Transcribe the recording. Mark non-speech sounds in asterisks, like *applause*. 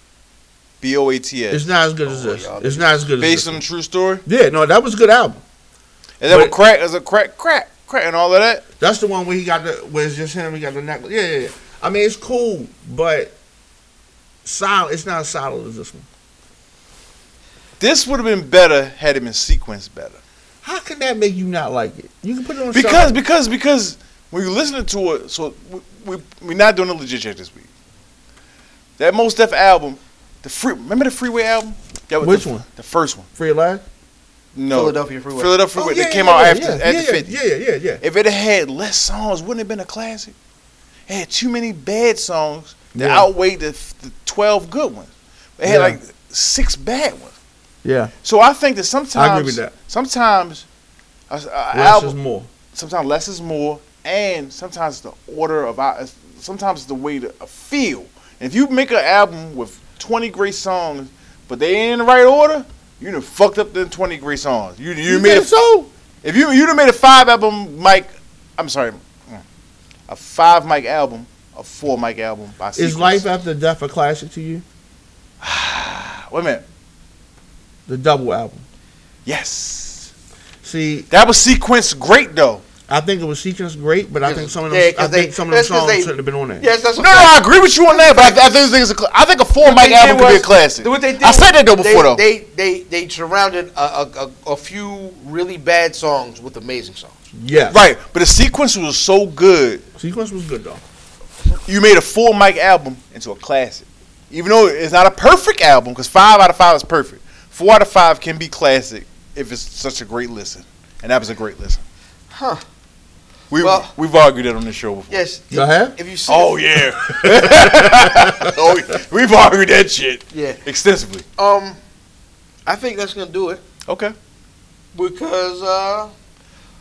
B O A T It's S. not as good as Oh, this. y'all It's not as good as Based this. on a true story. yeah, no, that was a good album. And that But- was crack. There's a crack, crack, crack, and all of that. That's the one where he got the where it's just him. He got the necklace. Yeah, yeah, yeah. I mean, it's cool, but solid. It's not as solid as this one. This would have been better had it been sequenced better. How can that make you not like it? You can put it on Because shuffle. because because when you're listening to it, so we, we we're not doing a legit check this week. That most Def album, the free remember the Freeway album? That was Which the, one? The first one. Free Life. No. Philadelphia Freeway. Philadelphia Freeway. that came out after Oh, yeah, after yeah, 50. Yeah, yeah, yeah, yeah. If it had less songs, wouldn't it have been a classic? It had too many bad songs that Yeah. outweighed the, the 12 good ones. It had Yeah. like six bad ones. Yeah. So I think that sometimes, with that. sometimes, a, a Less is album, more. sometimes less is more, and sometimes the order of our, uh, sometimes the way to uh, feel. If you make an album with twenty great songs, but they ain't in the right order, you done fucked up the twenty great songs. You you, made a, think so. if you you done made a five album Mike, I'm sorry, mm, a five mic album, a four mic album by Is sequence. Life After Death a classic to you? Wait a minute. The double album. Yes, See, that was sequenced great though. I think it was sequence great, but I think some of them, Yeah, I 'cause think they- some of them that's 'cause songs they- shouldn't have been on there. Yes, that's No, no, I agree with you on that, but I, I think it's a cl- I think a four mic they did album could be a was- classic. what they did I said that though was before though. They they they, they surrounded a, a, a, a few really bad songs with amazing songs. Yeah. right, but the sequence was so good. Sequence was good though. You made a four mic album into a classic, even though it's not a perfect album because five out of five is perfect. Four out of five can be classic if it's such a great listen, and that was a great listen. Huh. We Well- we've argued that on this show before. Yes. Y'all have? If you see Oh *laughs* yeah. oh, yeah. we've argued that shit Yeah. extensively. Um I think that's gonna do it Okay. because uh